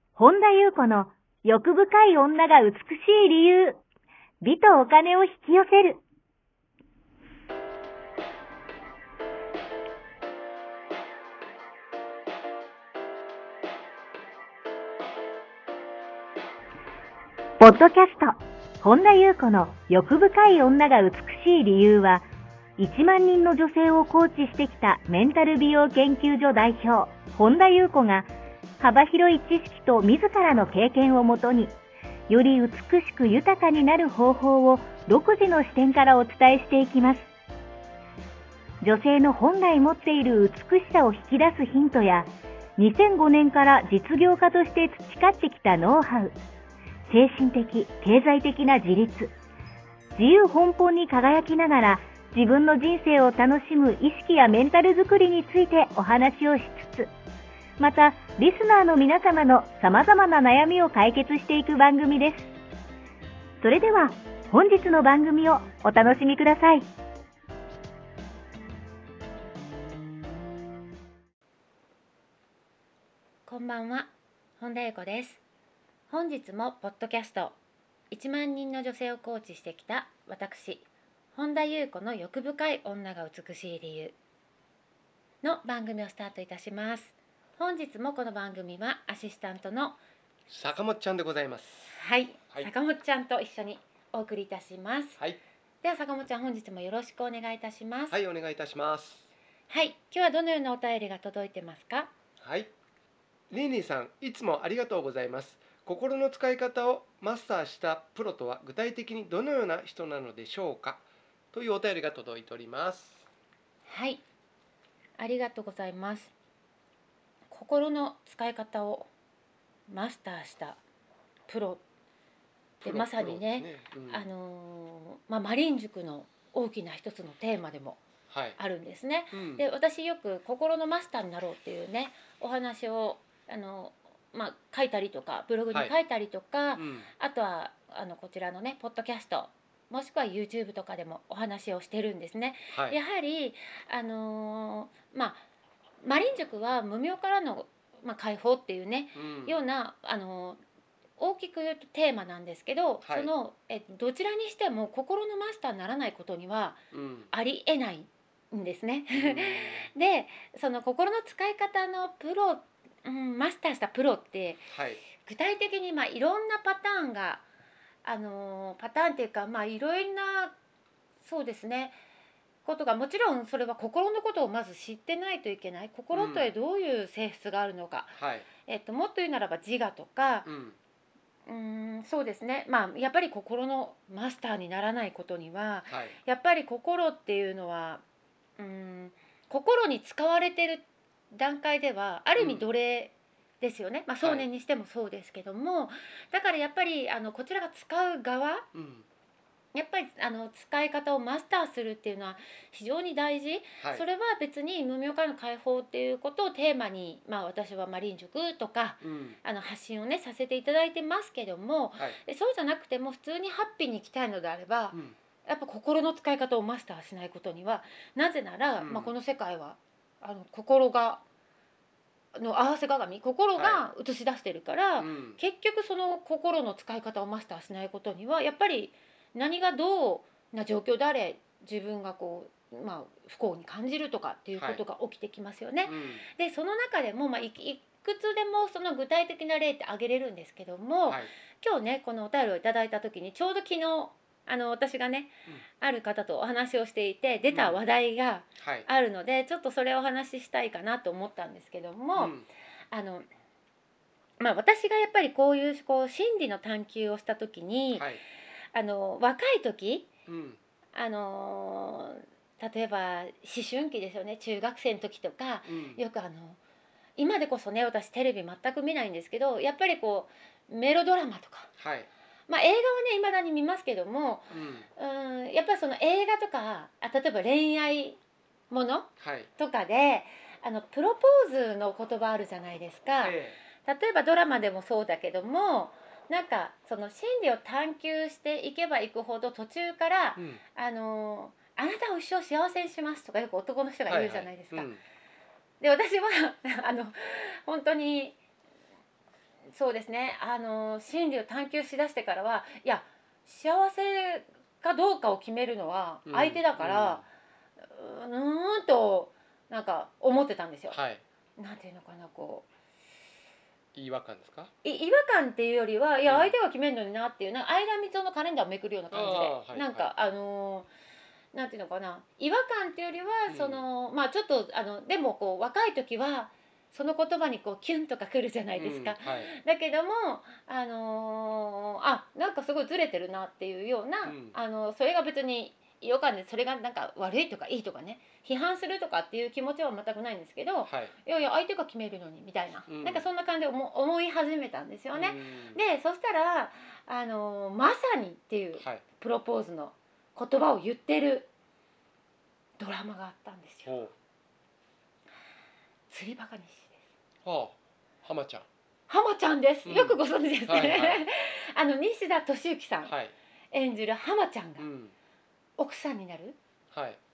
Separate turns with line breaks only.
本田優子の欲深い女が美しい理由、美とお金を引き寄せる。ポッドキャスト、本田優子の欲深い女が美しい理由は、1万人の女性をコーチしてきたメンタル美容研究所代表、本田優子が、幅広い知識と自らの経験をもとに、より美しく豊かになる方法を独自の視点からお伝えしていきます。女性の本来持っている美しさを引き出すヒントや、2005年から実業家として培ってきたノウハウ、精神的、経済的な自立、自由奔放に輝きながら自分の人生を楽しむ意識やメンタルづくりについてお話をしつつ、また、リスナーの皆様の様々な悩みを解決していく番組です。それでは、本日の番組をお楽しみください。
こんばんは、本田裕子です。本日もポッドキャスト1万人の女性をコーチしてきた私、本田裕子の欲深い女が美しい理由の番組をスタートいたします。本日もこの番組はアシスタントの
坂本ちゃんでございます。
はい、
はい
坂本ちゃんと一緒にお送りいたします。
はい、
では坂本ちゃん本日もよろしくお願いいたします。
はい、お願いいたします。
はい、今日はどのようなお便りが届いてますか。
はい。ねーねーさん、いつもありがとうございます。心の使い方をマスターしたプロとは具体的にどのような人なのでしょうかというお便りが届いております。
はい、ありがとうございます。心の使い方をマスターしたプロ、で
プロ
まさにね、
プロですねうん
あのーまあ、マリン塾の大きな一つのテーマでも
はい。
あるんですね。
うん
で私よく心のマスターになろうっていうねお話をあのーまあ、書いたりとかブログに
はい
書いたりとか、
うん
あとはあのこちらのねポッドキャストもしくは YouTube とかでもお話をしてるんですね。
はい。
やはり、あのーまあ、マリン塾は無名からの、まあ、解放っていうね、
うん
ような、あのー大きく言うとテーマなんですけど、
はい
そのえどちらにしても心のマスターにならないことには
うん
ありえないんですね。
うん
でその心の使い方のプロ、うん、マスターしたプロって
はい。
具体的に、まあ、いろんなパターンが、あのーパターンっていうか、まあ、いろいろなそうですねことがもちろんそれは心のことをまず知ってないといけない心とはどういう性質があるのか、
はい。
えっと、もっと言うならば自我とか
うん
うーんそうですね、まあ、やっぱり心のマスターにならないことには
はい。
やっぱり心っていうのはうーん心に使われてる段階ではある意
う
味
ん
奴隷ですよね、まあ、
はい
少年にしてもそうですけども、だからやっぱりあのこちらが使う側
うん
やっぱりあの使い方をマスターするっていうのは非常に大事、
はい。
それは別に無名からの解放っていうことをテーマに、まあ、私はマリン塾とか
うん
あの発信をねさせていただいてますけども
はい。
そうじゃなくても普通にハッピーに生きたいのであれば、
うん
やっぱ心の使い方をマスターしないことにはなぜなら、
うん
まあ、この世界はあの心がの合わせ鏡心が映し出してるから、
うん
結局その心の使い方をマスターしないことにはやっぱり何がどうな状況であれ自分がこう、まあ、不幸に感じるとかっていうことが起きてきますよね。
うん
でその中でも、まあ、いくいくつでもその具体的な例って挙げれるんですけども、
はい。
今日ねこのお便りをいただいた時にちょうど昨日あの私がね、ある方とお話をしていて出た話題が
はい。
あるので、ちょっとそれをお話ししたいかなと思ったんですけども、
うん
あのまあ、私がやっぱりこういうこう心理の探求をした時に、
はい。
あの若い時
うん
あの例えば思春期ですよね中学生の時とか
うん
よくあの今でこそね私テレビ全く見ないんですけどやっぱりこうメロドラマとか
はい。
まあ、映画はね未だに見ますけども
うん
うんやっぱりその映画とかあ例えば恋愛もの
はい。
とかであのプロポーズの言葉あるじゃないですか、
え
例えばドラマでもそうだけどもなんかその心理を探求していけばいくほど途中から
えうん
「あのあなたを一生幸せにします」とかよく男の人が言うじゃないですか。
はいはいうん
で私はあの本当にそうですねあの真理を探求しだしてからはいや幸せかどうかを決めるのは
うん
相手だから、うーん、んとなんか思ってたんですよ。
はい
なんていうのかなこ
違和感ですか
うい違和感っていうよりはいや
うん
相手が決めるのになっていうなんか相田みつをのカレンダーをめくるような感じで、
あーはい
なんか、あのーなんていうのかな違和感っていうよりは
うん
その、まあちょっとあのでもこう若い時はその言葉にこうキュンとかくるじゃないですか、
うんはい
だけどもあのーあなんかすごいずれてるなっていうような、
うん
あのそれが別に違和感でそれがなんか悪いとかいいとかね批判するとかっていう気持ちは全くないんですけど
はい
いやいや相手が決めるのにみたいな、
うん
なんかそんな感じで思思い始めたんですよね。
うん
でそしたら、あのーまさに」っていう
はい
プロポーズの言葉を言ってるドラマがあったんですよ。
ほ
釣りバカにしです
うはあ浜ちゃん
浜ちゃんです。
うん
よくご存知ですね。
はいはい
あの西田敏行さん、
はい
演じる浜ちゃんが
うん
奥さんになる
はい